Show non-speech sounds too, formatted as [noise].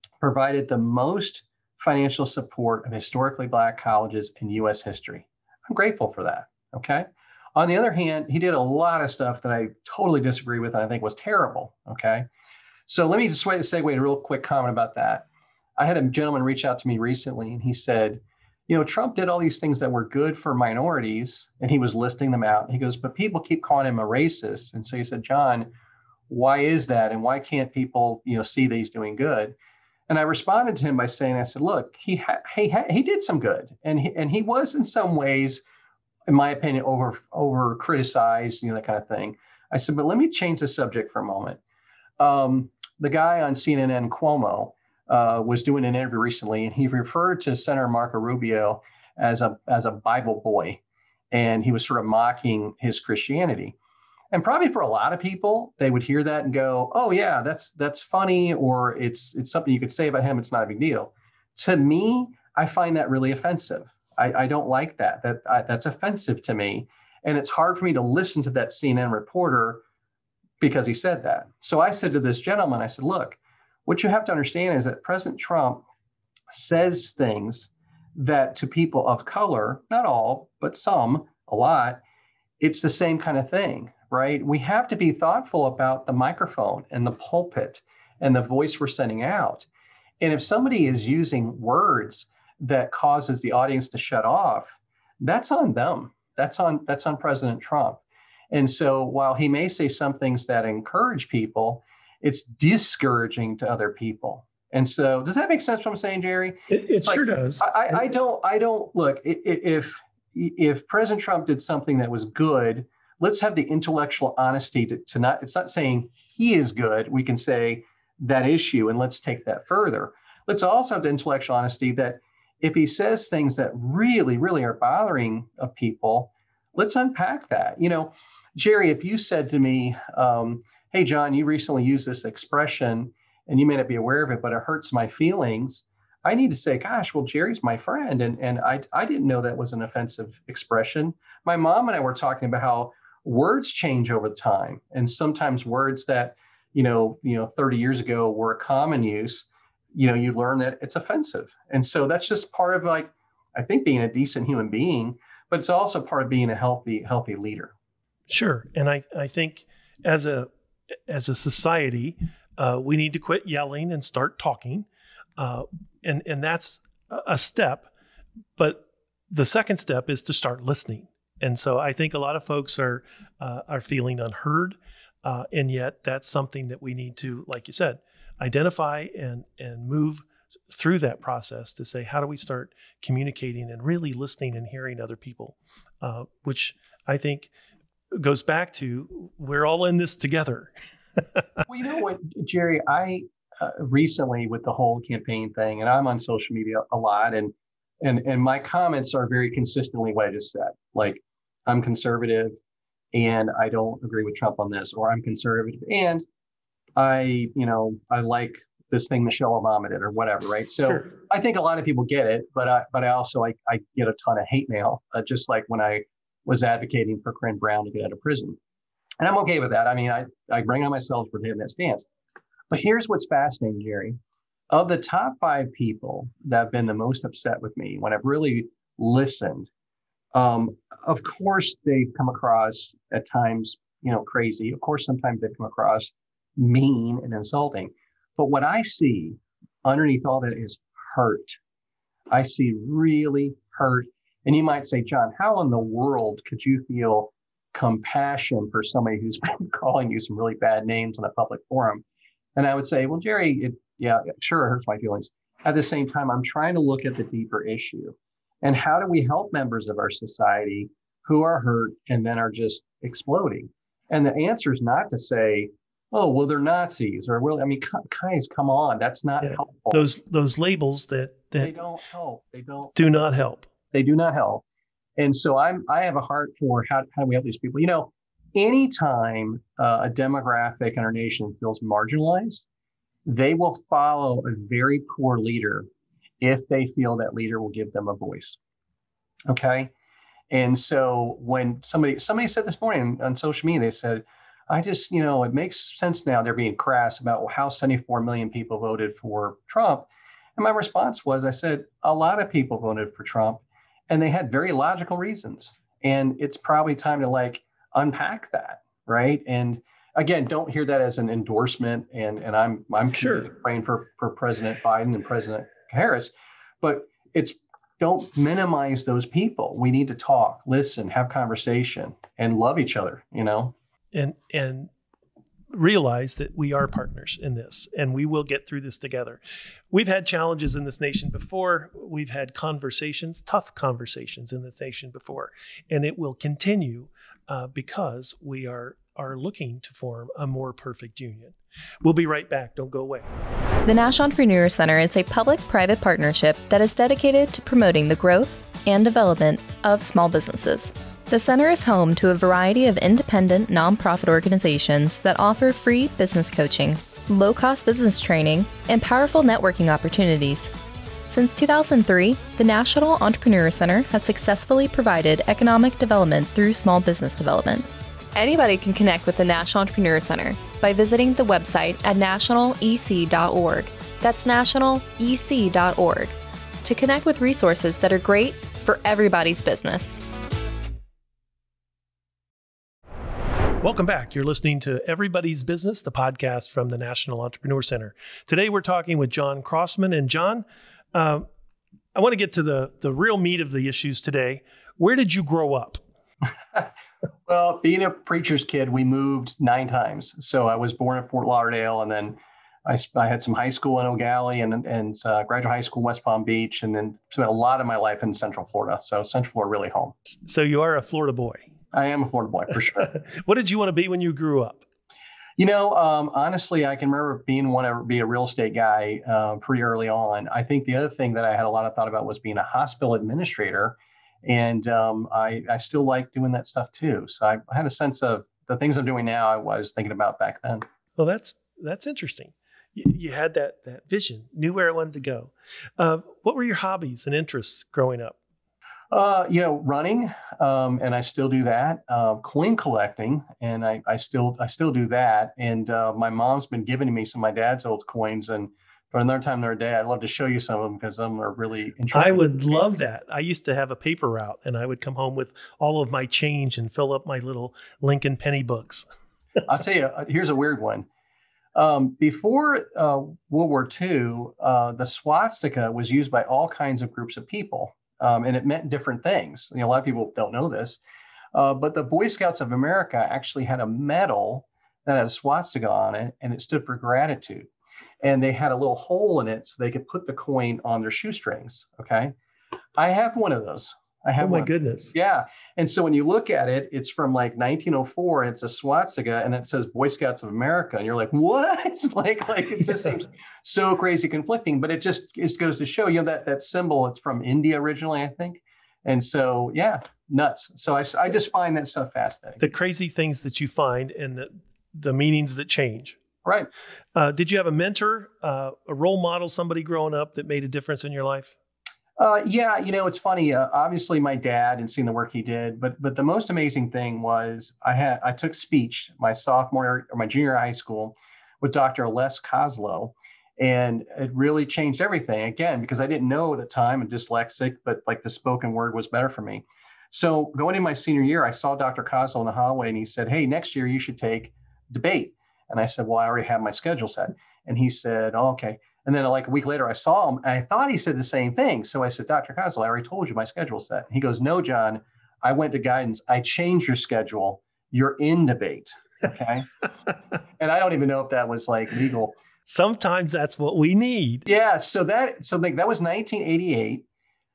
provided the most financial support of historically Black colleges in US history. I'm grateful for that. Okay. On the other hand, he did a lot of stuff that I totally disagree with and I think was terrible. Okay. So let me just segue a real quick comment about that. I had a gentleman reach out to me recently and he said, you know, Trump did all these things that were good for minorities and he was listing them out. He goes, but people keep calling him a racist. And so he said, John, why is that? And why can't people, you know, see that he's doing good? And I responded to him by saying, I said, look, he ha- he ha- he did some good, and he, and he was in some ways in my opinion, over over criticized, you know, that kind of thing. I said, but let me change the subject for a moment. Um, the guy on CNN, Cuomo, uh, was doing an interview recently, and he referred to Senator Marco Rubio as a as a Bible boy, and he was sort of mocking his Christianity. And probably for a lot of people, they would hear that and go, "Oh yeah, that's that's funny," or "It's it's something you could say about him. It's not a big deal." To me, I find that really offensive. I, I don't like that. That I, that's offensive to me, and it's hard for me to listen to that CNN reporter because he said that. So I said to this gentleman, I said, "Look, what you have to understand is that President Trump says things that to people of color, not all, but some, a lot, it's the same kind of thing, right? We have to be thoughtful about the microphone and the pulpit and the voice we're sending out. And if somebody is using words that causes the audience to shut off, that's on them. That's on that's on President Trump. And so while he may say some things that encourage people, it's discouraging to other people. And so does that make sense what I'm saying, Jerry? It, it sure does. I, I, don't I don't look if if President Trump did something that was good, let's have the intellectual honesty to, to not it's not saying he is good. We can say that issue and let's take that further. Let's also have the intellectual honesty that if he says things that really, really are bothering of people, let's unpack that. You know, Jerry, if you said to me, um, "Hey, John, you recently used this expression, and you may not be aware of it, but it hurts my feelings," I need to say, "Gosh, well, Jerry's my friend, and and I I didn't know that was an offensive expression." My mom and I were talking about how words change over time, and sometimes words that you know you know 30 years ago were a common use you know you learn that it's offensive. And so that's just part of like i think being a decent human being but it's also part of being a healthy healthy leader. Sure. And i i think as a as a society uh, we need to quit yelling and start talking uh, and and that's a step. But the second step is to start listening and so i think a lot of folks are uh, are feeling unheard uh, and yet that's something that we need to like you said identify and and move through that process to say how do we start communicating and really listening and hearing other people? Uh, which i think goes back to we're all in this together. [laughs] Well you know what jerry i uh, recently with the whole campaign thing and i'm on social media a lot and and and my comments are very consistently what i just said. Like i'm conservative and i don't agree with trump on this or i'm conservative and I, you know, I like this thing Michelle Obama did or whatever, right? So sure. I think a lot of people get it, but I, but I also I, I get a ton of hate mail, uh, just like when I was advocating for Corrine Brown to get out of prison. And I'm okay with that. I mean, I, I bring on myself for taking that stance. But here's what's fascinating, Jerry. Of the top five people that have been the most upset with me when I've really listened, um, of course, they've come across at times, you know, crazy. Of course, sometimes they've come across mean and insulting. But what I see underneath all that is hurt. I see really hurt. And you might say, John, how in the world could you feel compassion for somebody who's [laughs] been calling you some really bad names in a public forum? And I would say, well, Jerry, it, yeah, sure, it hurts my feelings. At the same time, I'm trying to look at the deeper issue. And how do we help members of our society who are hurt and then are just exploding? And the answer is not to say, oh, well, they're Nazis or well, I mean, guys, come on, that's not yeah. helpful. Those those labels that that they don't help. They don't do not help. They do not help. And so I'm I have a heart for how how do we help these people? You know, anytime uh, a demographic in our nation feels marginalized, they will follow a very poor leader if they feel that leader will give them a voice. Okay. And so when somebody somebody said this morning on social media, they said, I just, you know, it makes sense now they're being crass about how 74 million people voted for Trump. And my response was, I said, a lot of people voted for Trump and they had very logical reasons. And it's probably time to like unpack that, right? And again, don't hear that as an endorsement. And and I'm I'm sure praying for for President Biden and President Harris, but it's don't minimize those people. We need to talk, listen, have conversation, and love each other. You know, and and realize that we are partners in this and we will get through this together. We've had challenges in this nation before. We've had conversations, tough conversations in this nation before, and it will continue uh, because we are are looking to form a more perfect union. We'll be right back. Don't go away. The Nash Entrepreneur Center is a public private partnership that is dedicated to promoting the growth and development of small businesses. The center is home to a variety of independent nonprofit organizations that offer free business coaching, low cost business training, and powerful networking opportunities. Since 2003, the National Entrepreneur Center has successfully provided economic development through small business development. Anybody can connect with the National Entrepreneur Center by visiting the website at nationalec.org. That's nationalec.org to connect with resources that are great for everybody's business. Welcome back. You're listening to Everybody's Business, the podcast from the National Entrepreneur Center. Today we're talking with John Crossman. And John, uh, I want to get to the, the real meat of the issues today. Where did you grow up? [laughs] well, being a preacher's kid, we moved nine times. So I was born at Fort Lauderdale and then I, I had some high school in Gallie and, and uh, graduate high school in West Palm Beach, and then spent a lot of my life in Central Florida. So Central Florida really home. So you are a Florida boy. I am a Florida boy for sure. [laughs] what did you want to be when you grew up? You know, um, honestly, I can remember being want to be a real estate guy uh, pretty early on. I think the other thing that I had a lot of thought about was being a hospital administrator, and um, I, I still like doing that stuff too. So I, I had a sense of the things I'm doing now. I was thinking about back then. Well, that's that's interesting. You, you had that that vision, knew where it wanted to go. Uh, what were your hobbies and interests growing up? Uh, you know, running, um, and I still do that. Uh, coin collecting, and I, I still I still do that. And uh, my mom's been giving me some of my dad's old coins, and for another time another day, I'd love to show you some of them because some are really interesting. I would love that. I used to have a paper route, and I would come home with all of my change and fill up my little Lincoln penny books. [laughs] I'll tell you. Uh, here's a weird one. Um, before uh, World War II, uh, the swastika was used by all kinds of groups of people um, and it meant different things. You know, a lot of people don't know this, uh, but the Boy Scouts of America actually had a medal that had a swastika on it, and it stood for gratitude. And they had a little hole in it so they could put the coin on their shoestrings. Okay, I have one of those. I have. Oh my one. goodness. Yeah, and so when you look at it, it's from like 1904, and it's a swastika, and it says Boy Scouts of America, and you're like, what? [laughs] It's like, like it just seems so crazy conflicting, but it just it goes to show you know that that symbol. It's from India originally, I think, and so yeah, nuts. So I I just find that stuff fascinating. The crazy things that you find and the the meanings that change. Right. Uh, did you have a mentor, uh, a role model, somebody growing up that made a difference in your life? Uh, yeah, you know, it's funny. Uh, obviously, my dad and seeing the work he did, but but the most amazing thing was I had I took speech my sophomore or my junior high school with Dr. Les Coslow, and it really changed everything. Again, because I didn't know at the time, I'm dyslexic, but like the spoken word was better for me. So going in my senior year, I saw Dr. Coslow in the hallway, and he said, "Hey, next year you should take debate." And I said, "Well, I already have my schedule set." And he said, oh, "Okay." And then like a week later, I saw him and I thought he said the same thing. So I said, Dr. Koslow, I already told you my schedule set. He goes, No, John, I went to guidance. I changed your schedule. You're in debate. Okay. [laughs] and I don't even know if that was like legal. Sometimes that's what we need. Yeah. So that so like that was 1988.